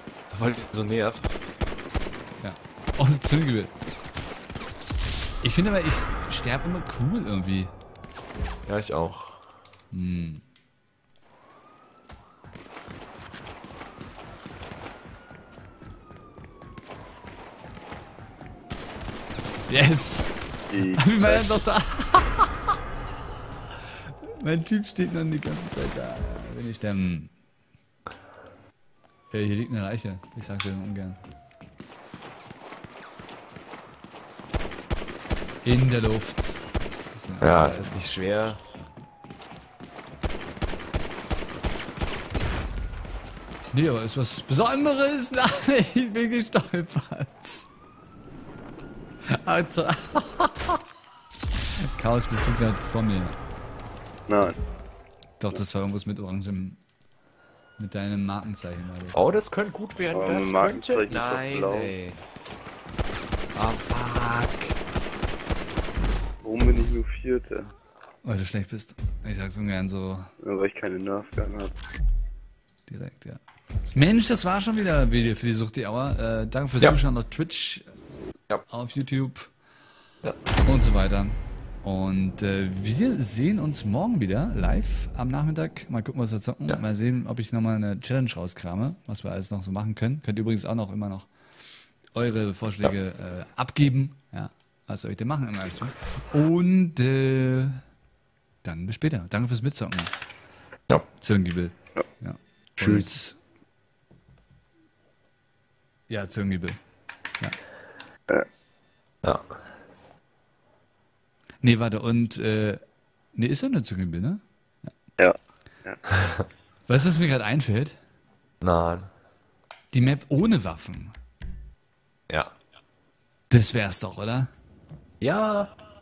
Weil so nervt. Ja. Oh, ein Zündgewehr. Ich finde aber, ich sterbe immer cool irgendwie. Ja, ich auch. Yes! die Wie war er doch da? mein Typ steht dann die ganze Zeit da. Wenn ich sterben. Hey, hier liegt eine Leiche. Ich sag's dir ungern. In der Luft. Das ist ein Ja, Ausreißer. ist nicht schwer. Nee, aber ist was Besonderes. Nein, ich bin gestolpert. Also. Chaos, bist du gerade vor mir? Nein. Doch, das war irgendwas mit orangem. Mit deinem Markenzeichen. War das. Oh, das könnte gut werden. Aber Das mein Markenzeichen könnte... Nein, blau. ey. Ah, fuck. Warum bin ich nur Vierter? Weil du schlecht bist. Ich sag's ungern so Ja, weil ich keine Nerfgang habe. direkt, ja. Mensch, das war schon wieder Video für die Sucht die Hour. Äh, danke fürs Ja. Zuschauen auf Twitch, Ja. auf YouTube Ja. und so weiter. Und äh, wir sehen uns morgen wieder live am Nachmittag. Mal gucken, was wir zocken. Ja. Mal sehen, ob ich nochmal eine Challenge rauskrame, was wir alles noch so machen können. Könnt ihr übrigens auch noch immer noch eure Vorschläge äh, abgeben. Ja, was soll ich denn machen im Livestream? Und äh, dann bis später. Danke fürs Mitzocken. Ja. Zirngiebel. Ja. Tschüss. Ja, Zirngiebel. Ja. Nee, warte, und, äh, nee, ist ja eine Zirngiebel, ne? Ja. Weißt du, was mir gerade einfällt? Nein. Die Map ohne Waffen. Ja. Das wär's doch, oder? Ja.